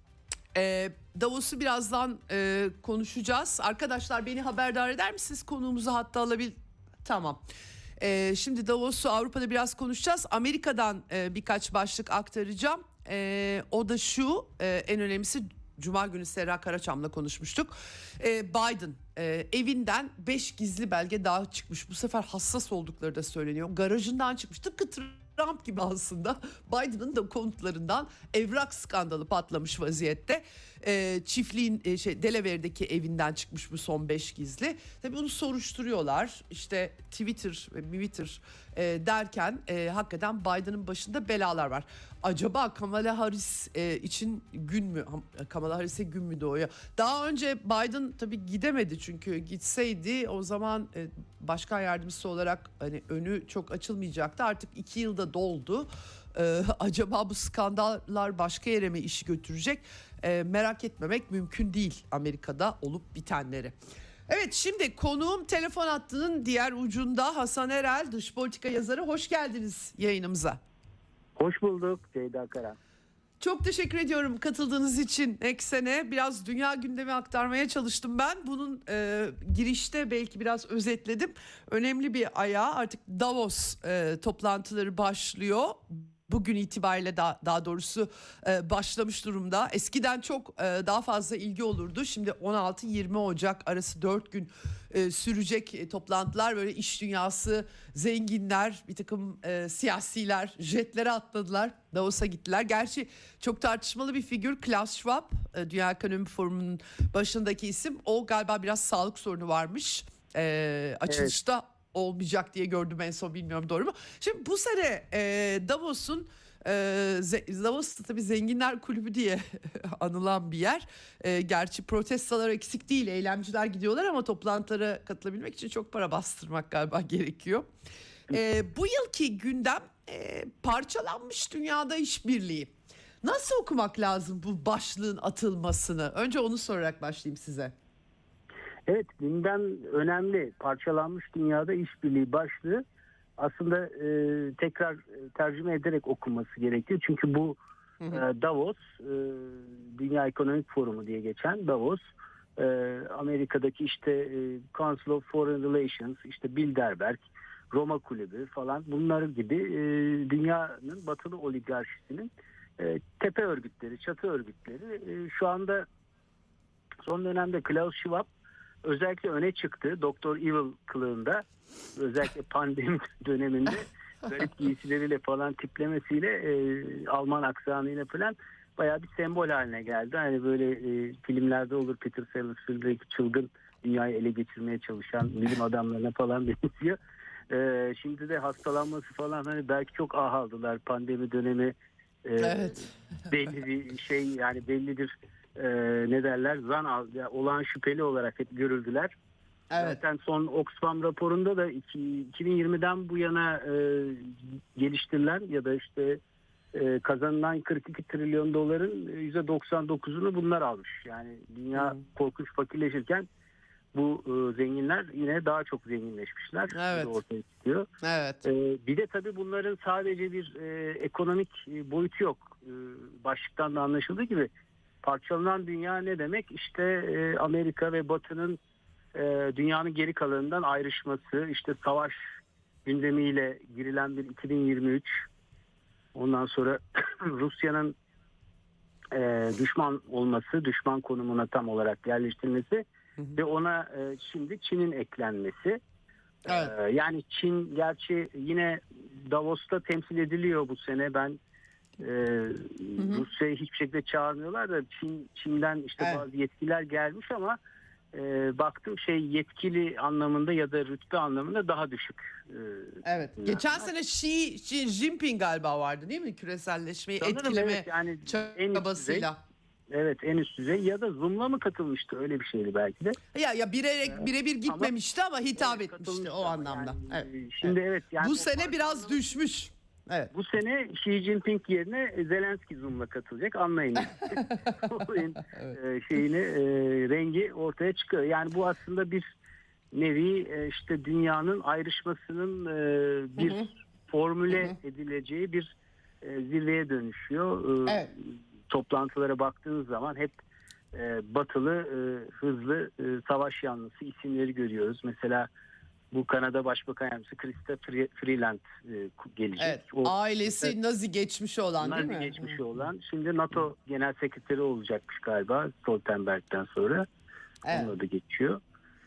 e, Davos'u birazdan e, konuşacağız. Arkadaşlar beni haberdar eder misiniz? Konuğumuzu hatta alabil... Tamam. E, şimdi Davos'u Avrupa'da biraz konuşacağız. Amerika'dan e, birkaç başlık aktaracağım. E, o da şu e, en önemlisi Cuma günü Serra Karaçam'la konuşmuştuk. E, Biden e, evinden 5 gizli belge daha çıkmış. Bu sefer hassas oldukları da söyleniyor. Garajından çıkmış. Tıpkı Trump gibi aslında Biden'ın da konutlarından evrak skandalı patlamış vaziyette. E, çiftliğin e, şey Delaware'deki evinden çıkmış bu son beş gizli. Tabii bunu soruşturuyorlar. İşte Twitter ve Twitter e, derken e, hakikaten Biden'ın başında belalar var. Acaba Kamala Harris e, için gün mü Kamala Harris'e gün mü doğuyor? Daha önce Biden tabii gidemedi çünkü gitseydi o zaman e, başkan yardımcısı olarak hani önü çok açılmayacaktı. Artık iki yılda doldu. Ee, acaba bu skandallar başka yere mi işi götürecek? Ee, merak etmemek mümkün değil Amerika'da olup bitenleri. Evet şimdi konuğum telefon hattının diğer ucunda Hasan Erel dış politika yazarı. Hoş geldiniz yayınımıza. Hoş bulduk Ceyda Karan. Çok teşekkür ediyorum katıldığınız için Eksen'e. Biraz dünya gündemi aktarmaya çalıştım ben. Bunun e, girişte belki biraz özetledim. Önemli bir ayağı artık Davos e, toplantıları başlıyor bugün itibariyle daha, daha doğrusu e, başlamış durumda. Eskiden çok e, daha fazla ilgi olurdu. Şimdi 16-20 Ocak arası 4 gün e, sürecek e, toplantılar böyle iş dünyası zenginler bir takım e, siyasiler jetlere atladılar Davos'a gittiler. Gerçi çok tartışmalı bir figür Klaus Schwab e, Dünya Ekonomi Forumu'nun başındaki isim o galiba biraz sağlık sorunu varmış. E, açılışta evet olmayacak diye gördüm en son bilmiyorum doğru mu? Şimdi bu sene e, Davos'un e, Davos tabii zenginler kulübü diye anılan bir yer. E, gerçi protestolar eksik değil eylemciler gidiyorlar ama toplantılara katılabilmek için çok para bastırmak galiba gerekiyor. E, bu yılki gündem e, parçalanmış dünyada işbirliği. Nasıl okumak lazım bu başlığın atılmasını? Önce onu sorarak başlayayım size. Evet gündem önemli. Parçalanmış dünyada işbirliği başlığı aslında e, tekrar tercüme ederek okunması gerekiyor. Çünkü bu hı hı. E, Davos e, Dünya Ekonomik Forumu diye geçen Davos e, Amerika'daki işte e, Council of Foreign Relations işte Bilderberg Roma Kulübü falan bunlar gibi e, dünyanın batılı oligarşisinin e, tepe örgütleri, çatı örgütleri e, şu anda son dönemde Klaus Schwab özellikle öne çıktı. Doktor Evil kılığında özellikle pandemi döneminde garip giysileriyle falan tiplemesiyle e, Alman aksanıyla falan bayağı bir sembol haline geldi. Hani böyle e, filmlerde olur Peter Sellers filmdeki çılgın dünyayı ele geçirmeye çalışan bilim adamlarına falan benziyor. E, şimdi de hastalanması falan hani belki çok ah aldılar pandemi dönemi e, evet. belli bir şey yani bellidir e, ne derler zan yani olan şüpheli olarak hep görüldüler. Evet. Zaten son Oxfam raporunda da iki- 2020'den bu yana e, geliştirilen ya da işte e, kazanılan 42 trilyon doların %99'unu bunlar almış. Yani dünya Hı. korkunç fakirleşirken bu e, zenginler yine daha çok zenginleşmişler. Evet. Ortaya çıkıyor. Evet. Ee, bir de tabii bunların sadece bir e, ekonomik e, boyutu yok. Ee, başlıktan da anlaşıldığı gibi parçalanan dünya ne demek? İşte e, Amerika ve Batı'nın e, dünyanın geri kalanından ayrışması, işte savaş gündemiyle girilen bir 2023. Ondan sonra Rusya'nın e, düşman olması, düşman konumuna tam olarak yerleştirilmesi Hı hı. ve ona e, şimdi Çin'in eklenmesi. Evet. Ee, yani Çin gerçi yine Davos'ta temsil ediliyor bu sene. Ben e, Rusya'yı hiçbir şekilde çağırmıyorlar da Çin Çin'den işte Evet. bazı yetkiler gelmiş ama e, baktım şey yetkili anlamında ya da rütbe anlamında daha düşük. E, Evet. Ya. Geçen sene Xi, Xi Jinping galiba vardı değil mi? Küreselleşmeyi sanırım etkileme evet, yani en üst evet en üst düzey ya da Zoom'la mı katılmıştı öyle bir şeydi belki de. Ya ya birebir birebir gitmemişti ama hitap Evet, etmişti o ama anlamda. yani, Evet. Şimdi evet. yani Bu sene biraz düşmüş. Evet. Bu sene Xi Jinping yerine Zelenski Zoom'la katılacak anlayın. Olayın e, şeyini e, rengi ortaya çıkıyor. Yani bu aslında bir nevi e, işte dünyanın ayrışmasının e, bir Hı hı. formüle edileceği bir e, zirveye dönüşüyor. E, Evet. Toplantılara baktığınız zaman hep e, batılı e, hızlı e, savaş yanlısı isimleri görüyoruz. Mesela bu Kanada Başbakan Yardımcısı Krista Fre- Freeland e, gelecek. Evet. O- Ailesi Nazi geçmişi olan değil Nazi mi? geçmişi olan. Şimdi NATO Genel Sekreteri olacakmış galiba Stoltenberg'den sonra. Evet. Onun adı geçiyor.